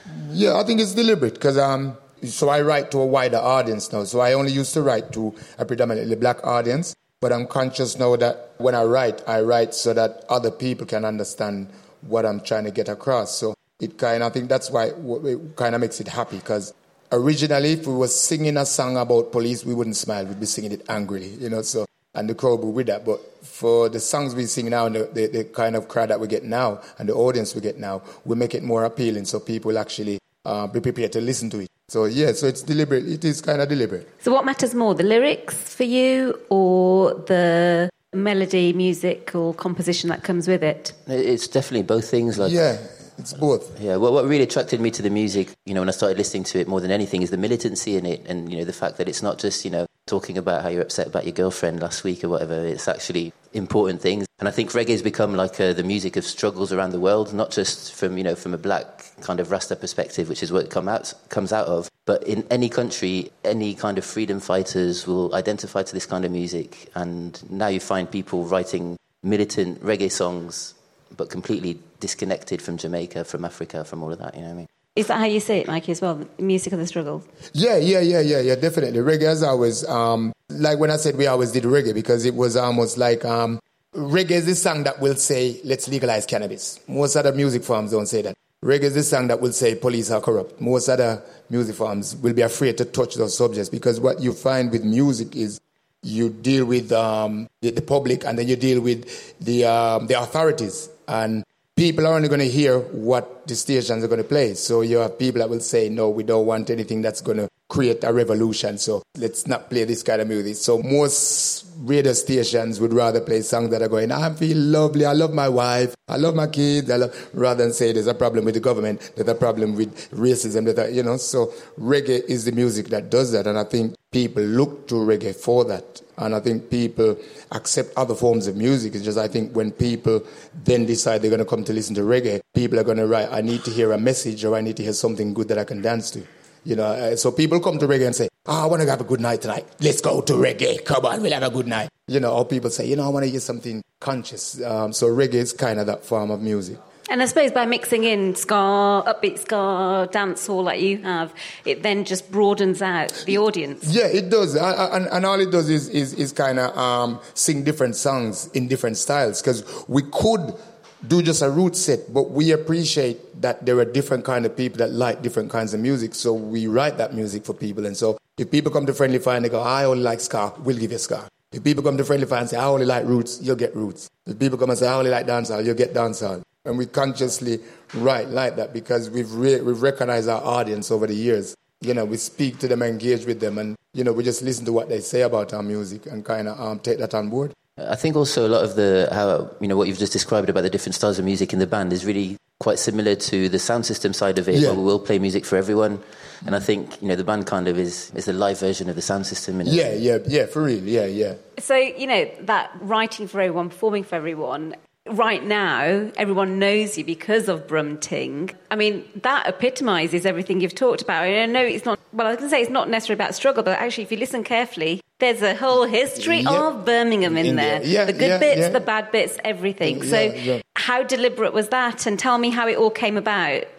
Yeah, I think it's deliberate because um, so I write to a wider audience now. So I only used to write to a predominantly black audience, but I'm conscious now that when I write, I write so that other people can understand what I'm trying to get across. So it kind of, I think that's why it kind of makes it happy because originally, if we were singing a song about police, we wouldn't smile. We'd be singing it angrily, you know. So and the crowd will with that. But for the songs we sing now and the, the, the, kind of crowd that we get now and the audience we get now, we make it more appealing so people actually uh, be prepared to listen to it. So yeah, so it's deliberate. It is kind of deliberate. So what matters more, the lyrics for you or the melody, music, or composition that comes with it? It's definitely both things. Like yeah, it's both. Yeah, well, what really attracted me to the music, you know, when I started listening to it more than anything, is the militancy in it, and you know, the fact that it's not just you know talking about how you're upset about your girlfriend last week or whatever. It's actually important things, and I think reggae has become like uh, the music of struggles around the world, not just from you know from a black kind of Rasta perspective, which is what it come out comes out of, but in any country, any kind of freedom fighters will identify to this kind of music, and now you find people writing militant reggae songs but completely disconnected from Jamaica, from Africa, from all of that. You know what I mean? Is that how you see it, Mikey, as well? Music of the struggle? Yeah, yeah, yeah, yeah, yeah, definitely. Reggae has always, um, like when I said we always did reggae, because it was almost like um, reggae is the song that will say, let's legalize cannabis. Most other music forms don't say that. Reggae is the song that will say police are corrupt. Most other music forms will be afraid to touch those subjects because what you find with music is you deal with um, the, the, public and then you deal with the, um, the authorities. And people are only going to hear what the stations are going to play. So you have people that will say, no, we don't want anything that's going to create a revolution. So let's not play this kind of music. So most radio stations would rather play songs that are going, I feel lovely. I love my wife. I love my kids. Love, rather than say there's a problem with the government, there's a problem with racism, that, you know. So reggae is the music that does that. And I think people look to reggae for that. And I think people accept other forms of music. It's just, I think when people then decide they're going to come to listen to reggae, people are going to write, I need to hear a message or I need to hear something good that I can dance to. You know, uh, so people come to reggae and say, oh, I want to have a good night tonight. Let's go to reggae. Come on, we'll have a good night. You know, or people say, you know, I want to hear something conscious. Um, so reggae is kind of that form of music. And I suppose by mixing in ska, upbeat ska, dancehall like you have, it then just broadens out the audience. Yeah, it does. And, and all it does is, is, is kind of um, sing different songs in different styles. Because we could do just a root set, but we appreciate that there are different kind of people that like different kinds of music. So we write that music for people. And so if people come to Friendly Fire and they go, I only like ska, we'll give you ska. If people come to Friendly Fire and say, I only like roots, you'll get roots. If people come and say, I only like dancehall, you'll get dancehall. And we consciously write like that because we've, re- we've recognized our audience over the years. You know, we speak to them, engage with them, and, you know, we just listen to what they say about our music and kind of um, take that on board. I think also a lot of the how you know what you've just described about the different styles of music in the band is really quite similar to the sound system side of it. Yeah. Where we will play music for everyone, and I think you know the band kind of is is the live version of the sound system. Yeah, yeah, yeah, for real, yeah, yeah. So you know that writing for everyone, performing for everyone right now, everyone knows you because of Brumting. I mean, that epitomises everything you've talked about. And I know it's not, well, I was going to say it's not necessarily about struggle, but actually, if you listen carefully, there's a whole history of Birmingham in, in there. Yeah, the good yeah, bits, yeah. the bad bits, everything. So, how deliberate was that? And tell me how it all came about.